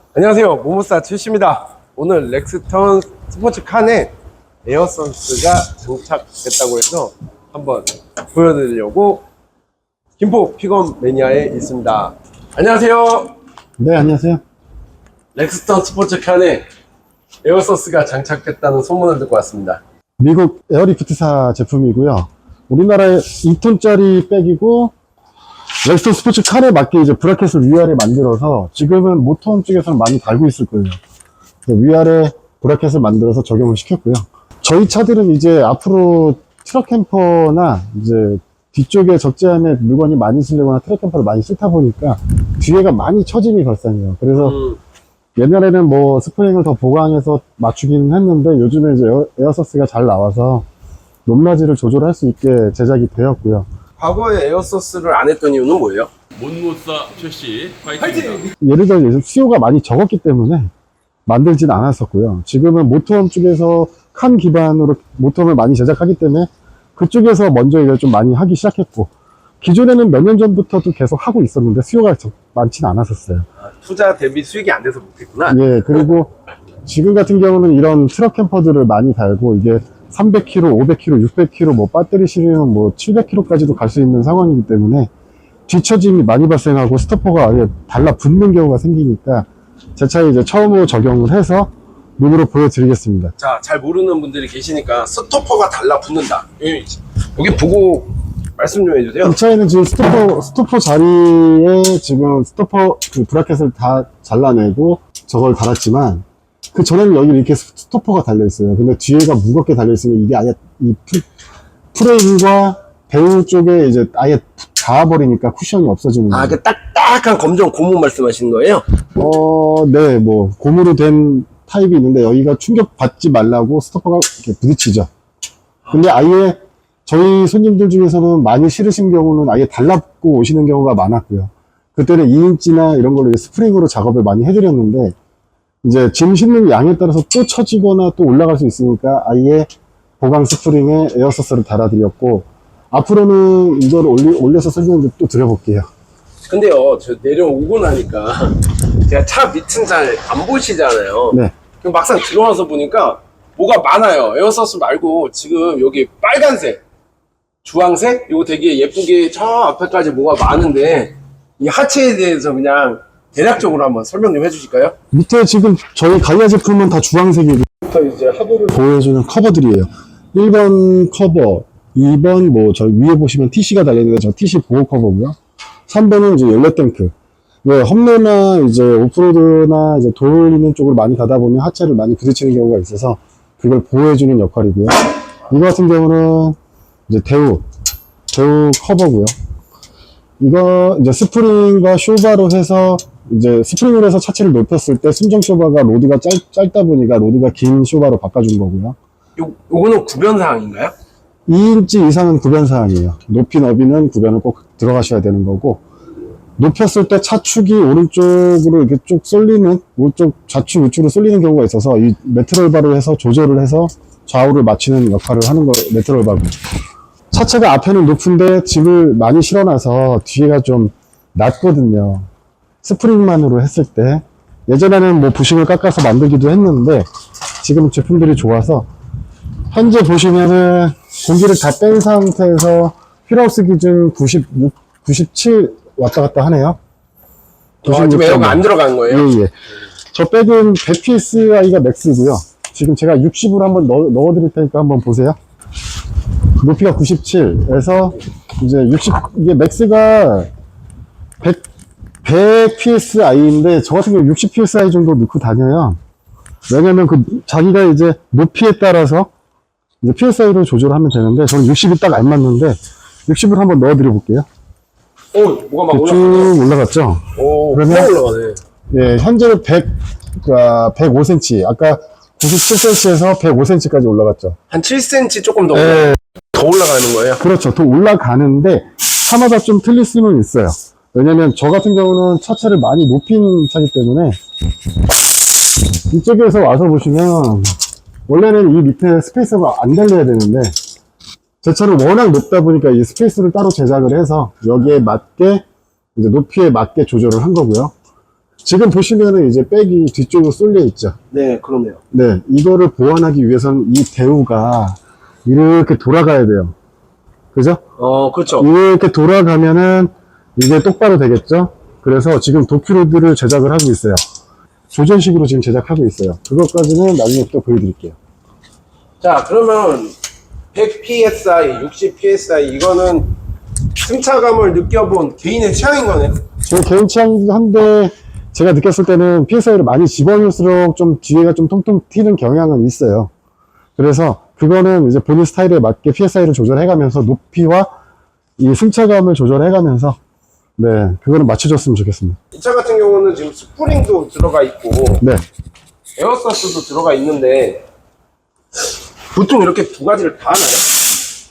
안녕하세요 모모사 최씨입니다 오늘 렉스턴 스포츠 칸에 에어선스가 장착됐다고 해서 한번 보여드리려고 김포 픽업 매니아에 있습니다 안녕하세요 네, 안녕하세요. 렉스턴 스포츠 칸에 에어선스가 장착됐다는 소문을 듣고 왔습니다 미국 에어리프트사 제품이고요. 우리나라의 2톤짜리 백이고 렉스턴 스포츠 칸에 맞게 이제 브라켓을 위아래 만들어서 지금은 모터홈 쪽에서는 많이 달고 있을 거예요. 위아래 브라켓을 만들어서 적용을 시켰고요. 저희 차들은 이제 앞으로 트럭 캠퍼나 이제 뒤쪽에 적재함에 물건이 많이 실리거나 트럭 캠퍼를 많이 싣다 보니까 뒤에가 많이 처짐이 발생해요. 그래서 음, 옛날에는 뭐 스프링을 더 보강해서 맞추기는 했는데 요즘에 이제 에어, 에어 서스가 잘 나와서 높낮이를 조절할 수 있게 제작이 되었고요. 과거에 에어소스를 안 했던 이유는 뭐예요? 못못사 최씨 화이팅입니다. 예를 들어 요즘 수요가 많이 적었기 때문에 만들진 않았었고요. 지금은 모터홈 쪽에서 칸 기반으로 모터홈을 많이 제작하기 때문에 그쪽에서 먼저 이걸 좀 많이 하기 시작했고 기존에는 몇 년 전부터도 계속 하고 있었는데 수요가 적- 많지는 않았었어요. 투자 대비 수익이 안 돼서 못했구나 예, 그리고 지금 같은 경우는 이런 트럭 캠퍼들을 많이 달고 이게 300km, 500km, 600km, 뭐 배터리 실리면 뭐 700km까지도 갈 수 있는 상황이기 때문에 뒤처짐이 많이 발생하고 스토퍼가 아예 달라붙는 경우가 생기니까 제 차에 이제 처음으로 적용을 해서 눈으로 보여드리겠습니다. 자, 잘 모르는 분들이 계시니까 스토퍼가 달라붙는다. 여기 보고 말씀 좀 해주세요. 이 차에는 지금 스토퍼, 스토퍼 자리에 지금 스토퍼 그 브라켓을 다 잘라내고 저걸 달았지만 그 전에는 여기 이렇게 스- 스토퍼가 달려있어요. 근데 뒤에가 무겁게 달려있으면 이게 아예 이 프, 프레임과 배우 쪽에 이제 아예 닿아버리니까 쿠션이 없어지는 아, 거예요. 그 딱딱한 검정 고무 말씀하시는 거예요? 어, 네, 뭐 고무로 된 타입이 있는데 여기가 충격 받지 말라고 스토퍼가 이렇게 부딪히죠. 근데 아예 저희 손님들 중에서는 많이 실으신 경우는 아예 달라붙고 오시는 경우가 많았고요. 그때는 2인치나 이런 걸로 스프링으로 작업을 많이 해드렸는데 이제 짐 싣는 양에 따라서 또 처지거나 또 올라갈 수 있으니까 아예 보강 스프링에 에어서스를 달아드렸고 앞으로는 이걸 올리, 올려서 설명을 또 드려볼게요. 근데요, 저 내려오고 나니까 제가 차 밑은 잘 안 보시잖아요. 네. 그럼 막상 들어와서 보니까 뭐가 많아요. 에어서스 말고 지금 여기 빨간색, 주황색, 이거 되게 예쁘게 저 앞에까지 뭐가 많은데 이 하체에 대해서 그냥 대략적으로 한번 설명 좀 해주실까요? 밑에 지금 저희 가이아 제품은 다 주황색이고 부터 이제 하부를 보여주는 커버들이에요. 1번 커버, 2번 뭐 저 위에 보시면 TC가 달려있는데 저 TC 보호 커버고요. 3번은 이제 연료 탱크. 왜 험로나 이제 오프로드나 이제 돌리는 쪽을 많이 가다 보면 하체를 많이 부딪히는 경우가 있어서 그걸 보호해주는 역할이고요. 이거 같은 경우는 이제 대우, 대우 커버고요. 이거 이제 스프링과 쇼바로 해서 이제 스프링을 해서 차체를 높였을 때 순정 쇼바가 로드가 짧, 짧다 보니까 로드가 긴 쇼바로 바꿔준 거고요. 요, 요거는 구변 사항인가요? 2인치 이상은 구변 사항이에요. 높이 너비는 구변을 꼭 들어가셔야 되는 거고 높였을 때 차축이 오른쪽으로 이렇게 쭉 쏠리는 오른쪽 좌측 우측으로 쏠리는 경우가 있어서 이 메트롤 바로 해서 조절을 해서 좌우를 맞추는 역할을 하는 거 메트롤 바고 차체가 앞에는 높은데 짐을 많이 실어놔서 뒤에가 좀 낮거든요. 스프링만으로 했을 때 예전에는 뭐 부싱을 깎아서 만들기도 했는데 지금 제품들이 좋아서 현재 보시면은 공기를 다 뺀 상태에서 휠하우스 기준 96, 97 왔다 갔다 하네요. 아, 지금 에어가 안 들어간 거예요? 예, 예. 저 백은 100psi가 맥스고요. 지금 제가 60으로 한번 넣어, 넣어 드릴 테니까 한번 보세요. 높이가 97에서 이제 60, 이게 맥스가 100, 100psi인데 저 같은 경우 60psi 정도 넣고 다녀요. 왜냐면 그 자기가 이제 높이에 따라서 이제 PSI로 조절하면 되는데 저는 60이 딱 안 맞는데 60을 한번 넣어드려 볼게요. 오, 뭐가 막 쭉. 올라갔죠? 오, 그러면- 올라가네. 예, 현재는 100, 아, 105cm. 아까 97cm에서 105cm까지 올라갔죠. 한 7cm 조금 더, 올라, 예, 더 올라가는 거예요. 그렇죠. 더 올라가는데 차마다 좀 틀릴 수는 있어요. 왜냐면 저 같은 경우는 차체를 많이 높인 차기 때문에 이쪽에서 와서 보시면 원래는 이 밑에 스페이스가 안 달려야 되는데 제 차는 워낙 높다 보니까 이 스페이스를 따로 제작을 해서 여기에 맞게 이제 높이에 맞게 조절을 한 거고요. 지금 보시면은 이제 백이 뒤쪽으로 쏠려 있죠. 네, 그러네요. 네, 이거를 보완하기 위해서는 이 대우가 이렇게 돌아가야 돼요. 그죠? 어, 그렇죠. 이렇게 돌아가면은 이게 똑바로 되겠죠? 그래서 지금 도큐로드를 제작을 하고 있어요. 조전식으로 지금 제작하고 있어요. 그것까지는 나중에 또 보여드릴게요. 자, 그러면 100 psi, 60 psi 이거는 승차감을 느껴본 개인의 취향인 거네. 제 개인 취향한데 제가 느꼈을 때는 PSI를 많이 집어넣을수록 좀 뒤에가 좀 통통 튀는 경향은 있어요. 그래서 그거는 이제 본인 스타일에 맞게 PSI를 조절해가면서 높이와 이 승차감을 조절해가면서 네, 그거는 맞춰줬으면 좋겠습니다. 이 차 같은 경우는 지금 스프링도 들어가 있고 네. 에어서스도 들어가 있는데 보통 이렇게 두 가지를 다 하나요?